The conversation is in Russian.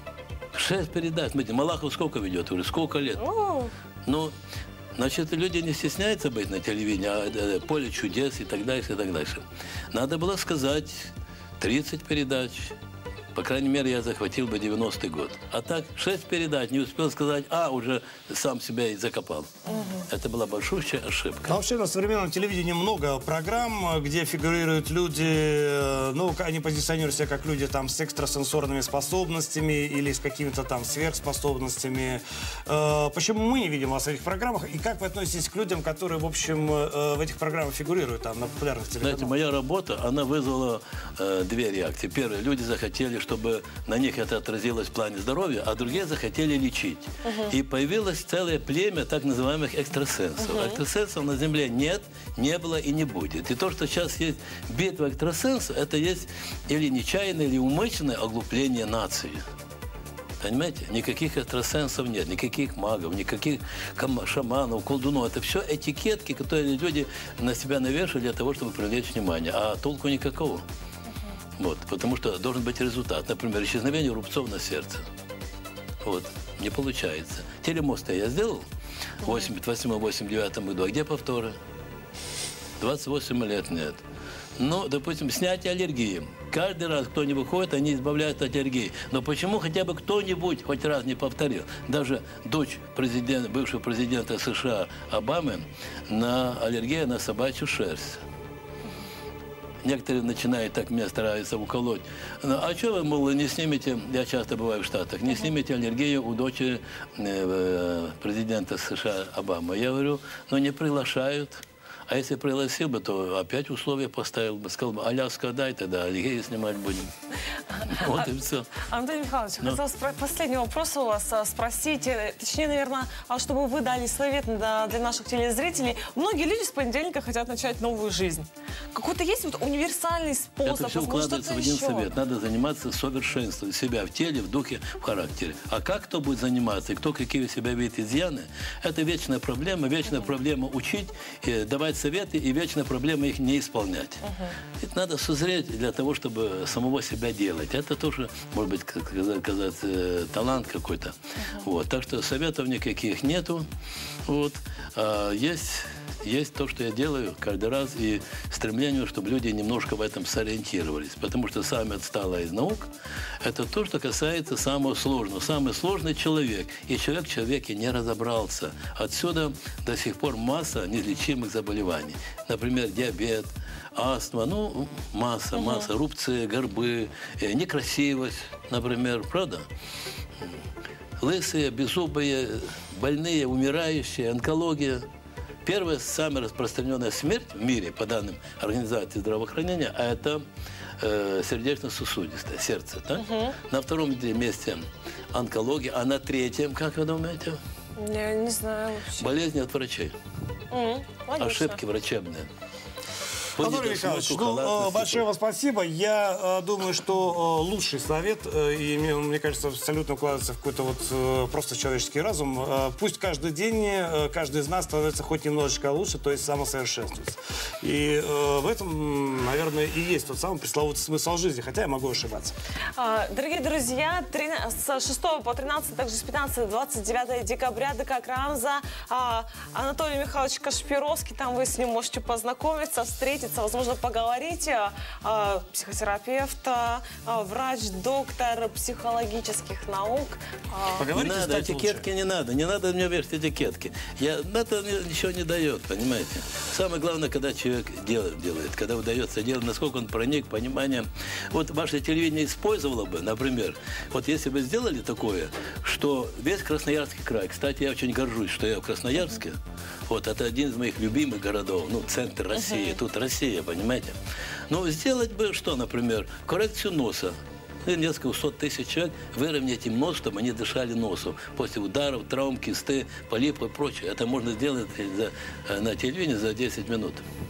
Шесть передач. Смотрите, Малахов сколько ведет? Уже сколько лет? Ну, Ну, значит, люди не стесняются быть на телевидении, а э, поле чудес и так дальше, и так дальше. Надо было сказать 30 передач. По крайней мере, я захватил бы 90-й год. А так, 6 передач, не успел сказать, а, уже сам себя и закопал. Это была большущая ошибка. Но вообще на современном телевидении много программ, где фигурируют люди, э, ну, они позиционируют себя как люди там с экстрасенсорными способностями или с какими-то там сверхспособностями. Э, Почему мы не видим вас в этих программах? И как вы относитесь к людям, которые, в общем, э, в этих программах фигурируют там на популярных Знаете, телеканалах? моя работа, она вызвала э, две реакции. Первое, люди захотели, чтобы на них это отразилось в плане здоровья, а другие захотели лечить. И появилось целое племя так называемых экстрасенсов. Экстрасенсов на Земле нет, не было и не будет. И то, что сейчас есть битва экстрасенсов, это есть или нечаянное, или умышленное оглупление нации. Понимаете? Никаких экстрасенсов нет, никаких магов, никаких шаманов, колдунов. Это все этикетки, которые люди на себя навешивают для того, чтобы привлечь внимание. А толку никакого. Вот, потому что должен быть результат. Например, исчезновение рубцов на сердце. Вот, не получается. Телемосты я сделал в 88-89 году. А где повторы? 28 лет нет. Ну, допустим, снятие аллергии. Каждый раз, кто не выходит, они избавляются от аллергии. Но почему хотя бы кто-нибудь хоть раз не повторил? Даже дочь президента, бывшего президента США Обамы на аллергию на собачью шерсть. Некоторые начинают так меня стараются уколоть. Ну, а что вы, мол, не снимете, я часто бываю в Штатах, не снимете аллергию у дочери э, э, президента США Обамы? Я говорю, ну не приглашают. А если пригласил бы, то опять условия поставил бы. Сказал бы, Аляска дай, тогда аллергию снимать будем. Вот и все. Антон Михайлович, Ну. хотела спро- последний вопрос у вас а, спросить. э, Точнее, наверное, а чтобы вы дали совет для, наших телезрителей. Многие люди с понедельника хотят начать новую жизнь. Какой-то есть вот универсальный способ? Это все укладывается в один еще? совет. Надо заниматься совершенством себя в теле, в духе, в характере. А как кто будет заниматься, и кто какие у себя видит изъяны, это вечная проблема. Вечная проблема учить, э, давать советы, и вечная проблема их не исполнять. Это надо созреть для того, чтобы самого себя делать. Это тоже, может быть, как сказать, казать, э, талант какой-то. Вот. Так что советов никаких нету. Вот. А есть есть то, что я делаю каждый раз, и стремление, чтобы люди немножко в этом сориентировались. Потому что самое отсталое из наук – это то, что касается самого сложного. Самый сложный человек. И человек в человеке не разобрался. Отсюда до сих пор масса неизлечимых заболеваний. Например, диабет, астма, ну, масса, масса, рубцы, горбы, э, некрасивость, например, правда? лысые, беззубые, больные, умирающие, онкология. Первая самая распространенная смерть в мире, по данным Организации здравоохранения, а это э, сердечно-сосудистое, сердце. Да? На втором месте онкология, а на третьем, как вы думаете, Я не знаю вообще. болезни от врачей. Логично. Ошибки врачебные. Анатолий Михайлович, ну, э, большое вам спасибо. Я э, думаю, что э, лучший совет, э, и мне, мне кажется, абсолютно укладывается в какой-то вот э, просто человеческий разум. Э, Пусть каждый день э, каждый из нас становится хоть немножечко лучше, то есть самосовершенствуется. И э, в этом, наверное, и есть тот самый пресловутый смысл жизни, хотя я могу ошибаться. А, Дорогие друзья, трина- с 6 по 13, также с 15 до 29 декабря ДК Крамза а, Анатолий Михайлович Кашпировский, там вы с ним можете познакомиться, встретиться, возможно, поговорить. А, а, Психотерапевт, а, врач, доктор психологических наук. А, Не Поговорите, надо, этикетки лучше. не надо. Не надо мне вешать этикетки. Я, это ни- ничего не дает, понимаете. Самое главное, когда человек делает, делает, когда удается делать, насколько он проник, понимание. Вот ваше телевидение использовало бы, например, вот если бы сделали такое, что весь Красноярский край, кстати, я очень горжусь, что я в Красноярске, вот это один из моих любимых городов, ну, центр России, тут Россия, понимаете. Но сделать бы что, например, коррекцию носа, ну, несколько сот тысяч человек выровнять им нос, чтобы они дышали носом. После ударов, травм, кисты, полипы и прочее. Это можно сделать за- э, на телевидении за 10 минут.